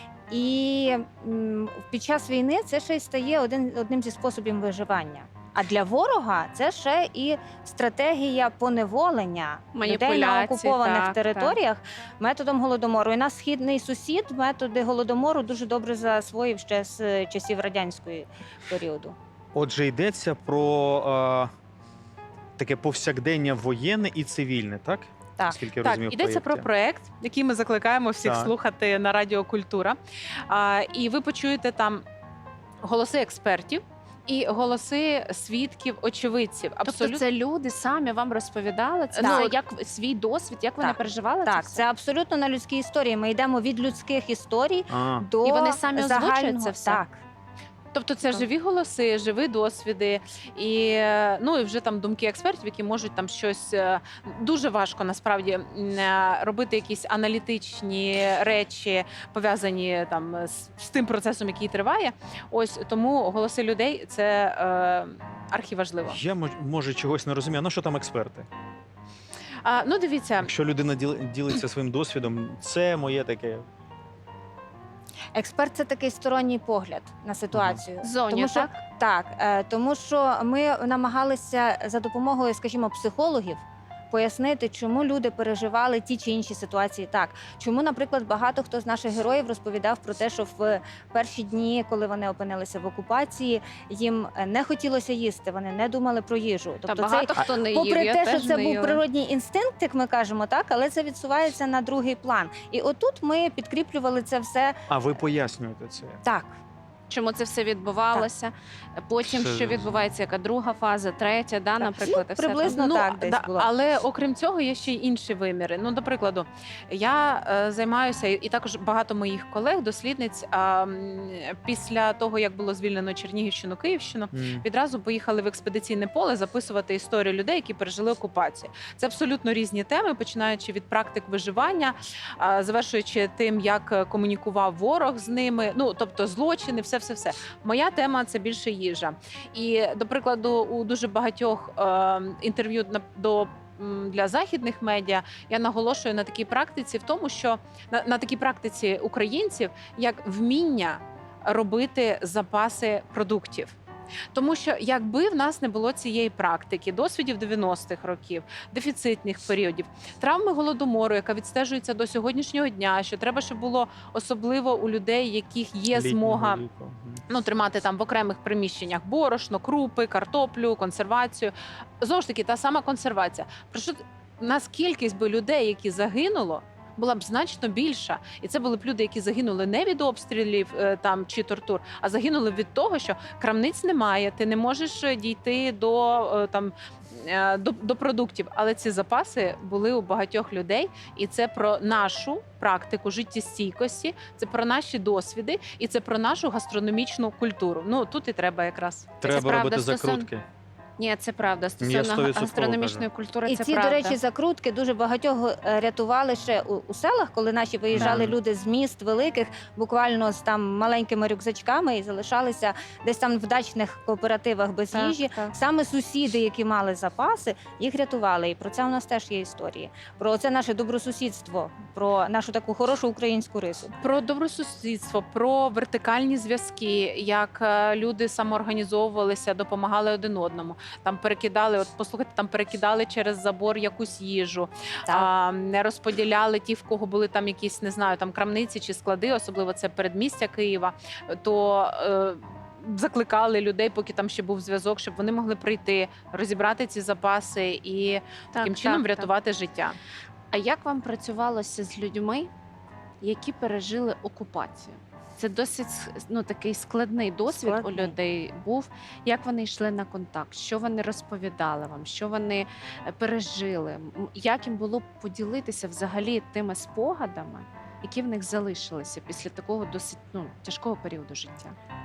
І м, під час війни це ще й стає один, одним зі способів виживання. А для ворога це ще і стратегія поневолення людей на окупованих так, територіях методом голодомору. І наш східний сусід методи голодомору дуже добре засвоїв ще з е, часів радянської періоду. Отже, йдеться про е, таке повсякдення воєнне і цивільне, так? Так. Скільки Так, йдеться про проєкті. проект, який ми закликаємо всіх Так. слухати на Радіо Культура. А, і ви почуєте там голоси експертів і голоси свідків, очевидців. Абсолютно Тобто це люди самі вам розповідали це, Ну, як свій досвід, як вони Так. переживали це Так, все? це абсолютно на людській історії. Ми йдемо від людських історій А, до І вони самі озвучують загального. це все? Так. Тобто це Так. живі голоси, живі досвіди, і е, ну і вже там думки експертів, які можуть там щось е, дуже важко насправді м, е, робити якісь аналітичні речі, пов'язані там з, з тим процесом, який триває. Ось тому голоси людей це е, архіважливо. я мож- може чогось не розумію. Ну що там експерти? А, ну дивіться, Якщо людина діли- ділиться своїм досвідом, це моє таке. Експерт це такий сторонній погляд на ситуацію. Зоня, тому, що, так? так, е, тому що ми намагалися за допомогою, скажімо, психологів. Пояснити, чому люди переживали ті чи інші ситуації так. Чому, наприклад, багато хто з наших героїв розповідав про те, що в перші дні, коли вони опинилися в окупації, їм е, не хотілося їсти, вони не думали про їжу. Та Тобто багато цей хто не їв. Попри я те, що це був їла. природній інстинкт, як ми кажемо, так, але це відсувається на другий план. І отут ми підкріплювали це все А ви пояснюєте це? так. Чому це все відбувалося. Потім Це- що відбувається, яка друга фаза, третя, да, наприклад, і все приблизно там. Ну, так десь було. Але окрім цього, є ще й інші виміри. Ну, до прикладу, я е, займаюся, і і також багато моїх колег, дослідниць, а, м, після того, як було звільнено Чернігівщину, Київщину, М. відразу поїхали в експедиційне поле записувати історію людей, які пережили окупацію. Це абсолютно різні теми, починаючи від практик виживання, а, завершуючи тим, як е, комунікував ворог з ними. Ну тобто злочини, все, все, все. Моя тема це більше їжа. І до прикладу, у дуже багатьох е, інтерв'ю на до. Для західних медіа я наголошую на такій практиці, в тому, що на, на такій практиці українців як вміння робити запаси продуктів. Тому що якби в нас не було цієї практики, досвідів 90-х років, дефіцитних періодів, травми голодомору, яка відстежується до сьогоднішнього дня, що треба, щоб було особливо у людей, яких є змога віку. Ну, тримати там в окремих приміщеннях борошно, крупи, картоплю, консервацію. Знову ж таки, та сама консервація. Про що нас кількість би людей, які загинуло, була б значно більша, і це були б люди, які загинули не від обстрілів е, там чи тортур, а загинули від того, що крамниць немає, ти не можеш е, дійти до е, там. До, до продуктів, але ці запаси були у багатьох людей, і це про нашу практику життєстійкості, це про наші досвіди, і це про нашу гастрономічну культуру. Ну тут і треба якраз Треба правда, робити стосовно- закрутки. Ні, це правда. Стосовно 100% гастрономічної культури, І це ці, правда. до речі, закрутки дуже багатьох е, рятували ще у, у селах, коли наші виїжджали Так. люди з міст великих, буквально з там маленькими рюкзачками і залишалися десь там в дачних кооперативах без Так, їжі. так. Саме сусіди, які мали запаси, їх рятували. І про це у нас теж є історії. Про це наше добросусідство, про нашу таку хорошу українську рису. Про добросусідство, про вертикальні зв'язки, як е, люди самоорганізовувалися, допомагали один одному. Там перекидали, от послухайте, там перекидали через забор якусь їжу, а, не розподіляли ті, в кого були там якісь, не знаю, там крамниці чи склади, особливо це передмістя Києва. То е, закликали людей, поки там ще був зв'язок, щоб вони могли прийти, розібрати ці запаси і Так, таким чином так, так. врятувати життя. А як вам працювалося з людьми, які пережили окупацію? Це досить ну, такий складний досвід Складний. у людей був. Як вони йшли на контакт? Що вони розповідали вам? Що вони е, пережили? Як їм було поділитися взагалі тими спогадами, які в них залишилися після такого досить ну, тяжкого періоду життя?